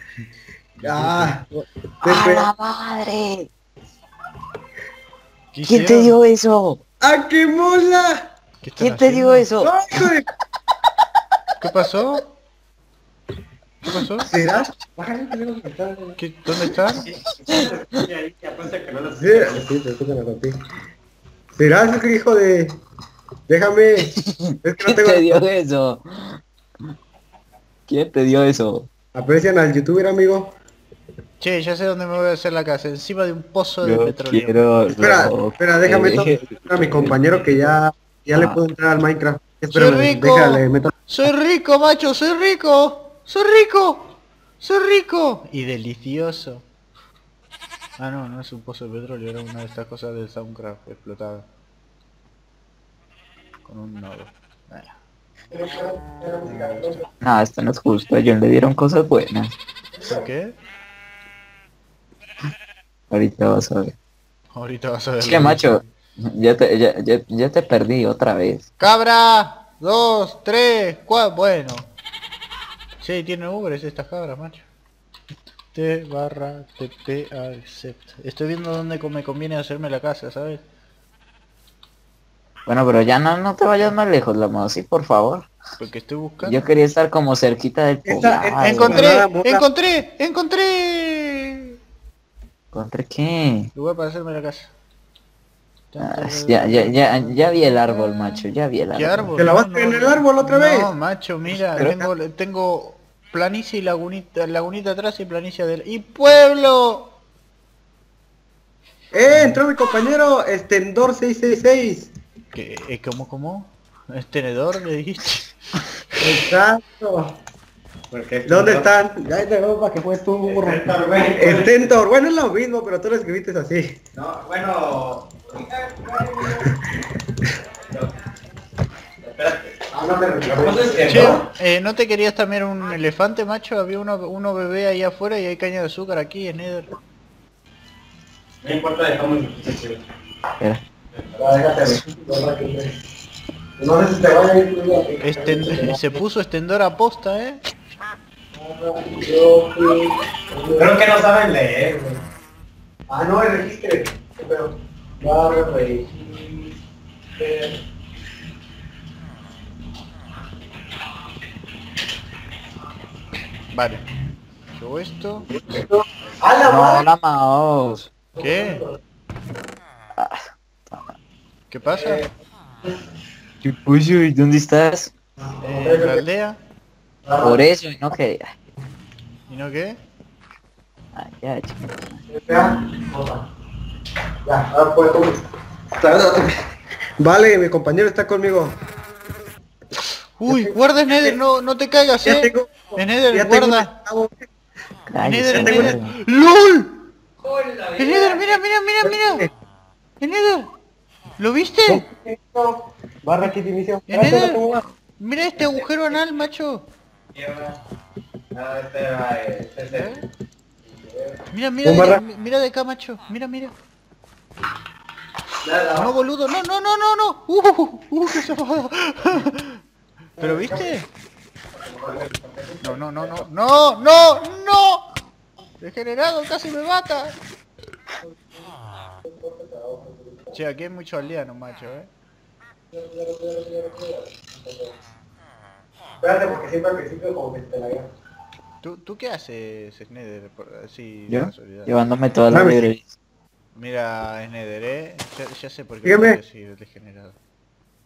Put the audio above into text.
Ah, ¡A la madre! ¿Qué ¿Quién te dio eso? ¡Ah, qué mola! ¿Qué están ¿Quién te dio eso? ¡Ay, hijo de- ¿Qué pasó? ¿Qué pasó? ¿Será? Está- ¿Qué- ¿Dónde ti. ¿Será eso que hijo de...? Déjame. Es que no ¿Quién tengo... te dio eso? ¿Quién te dio eso? Aprecian al youtuber, amigo. Che, ya sé dónde me voy a hacer la casa. Encima de un pozo de Yo petróleo. quiero... Espera, espera, déjame to- a mi compañero que ya, ya le Ah. puedo entrar al Minecraft. Espérame, rico. déjale, meto... Soy rico, macho, soy rico. Soy rico. Soy rico. Y delicioso. Ah, no, no es un pozo de petróleo, era una de estas cosas del Soundcraft explotada. Con un nodo. Ah, No, esto no es justo. A John le dieron cosas buenas. ¿Por qué? Ahorita vas a ver. Ahorita vas a ver. Es que macho, ya te, ya, ya, ya te perdí otra vez. ¡Cabra! Dos, tres, cuatro. Bueno. Sí, tiene ubres estas cabras, macho. T barra TP accept. Estoy viendo dónde me conviene hacerme la casa, ¿sabes? Bueno, pero ya no, no te vayas más lejos, la sí, por favor. Porque estoy buscando. Yo quería estar como cerquita del Esta- poblado. Encontré, encontré, encontré. ¿Encontré qué? Lugar para hacerme la casa. Ah, ya, ya, ya, ya vi el árbol, macho, ya vi el árbol. ¿Qué árbol? ¿Te la vas a en el árbol otra vez? No, macho, mira, Pero- tengo, tengo planicie y lagunita, lagunita atrás y planicie del... ¡Y pueblo! ¡Eh! Entró mi compañero Estendor 666. ¿Qué, eh, ¿Cómo, cómo? ¿Es tenedor, le dijiste? Exacto. ¿Dónde están? Ya te veo para que juegues tú, burro. Stentor, bueno es lo mismo, pero tú lo escribiste así. No, bueno. Che, eh, ¿no te querías también un elefante, macho? Había uno, uno bebé ahí afuera y hay caña de azúcar aquí en Nether. No importa, dejamos. Espera. No sé si te vaya a ir. Se puso estendor a posta, ¿eh? Creo que no saben leer, güey. Ah, no, el registre. Pero, barra registre. Vale. Yo esto. ¡A la No, madre! la mouse. ¿Qué? ¿Qué pasa? ¿Qué puso? ¿Y dónde estás? ¿En la aldea? Por eso, y no quería. ¿Y no qué? Ay, ya, chico. Ya, Ya, ahora. Vale, mi compañero está conmigo. Uy, guarda Nether, no, no te caigas, Ya eh. tengo, Nether, guarda. Nether. Nether. ¡LOL! ¡El Nether, mira, mira, mira, mira! ¡El Nether! ¿Lo viste? Barra aquí de inicio. ¿El Nether? Mira este agujero anal, macho. Mira, mira, barra- mira de acá, macho. Mira, mira. No, boludo, no, no, no, no, no. Uh, uh, qué zafada. ¿Pero viste? No, no, no, no, no, no, no. Degenerado, casi me mata. Che, aquí hay mucho aldeano, macho, eh. Espérate, porque siempre al principio como que te la guía. ¿Tú, ¿Tú qué haces, Sneder? Así, ¿Yo? Llevándome todas las librerías. Mira, Sneder, eh. Ya, ya sé por qué Dígame. me decir degenerado.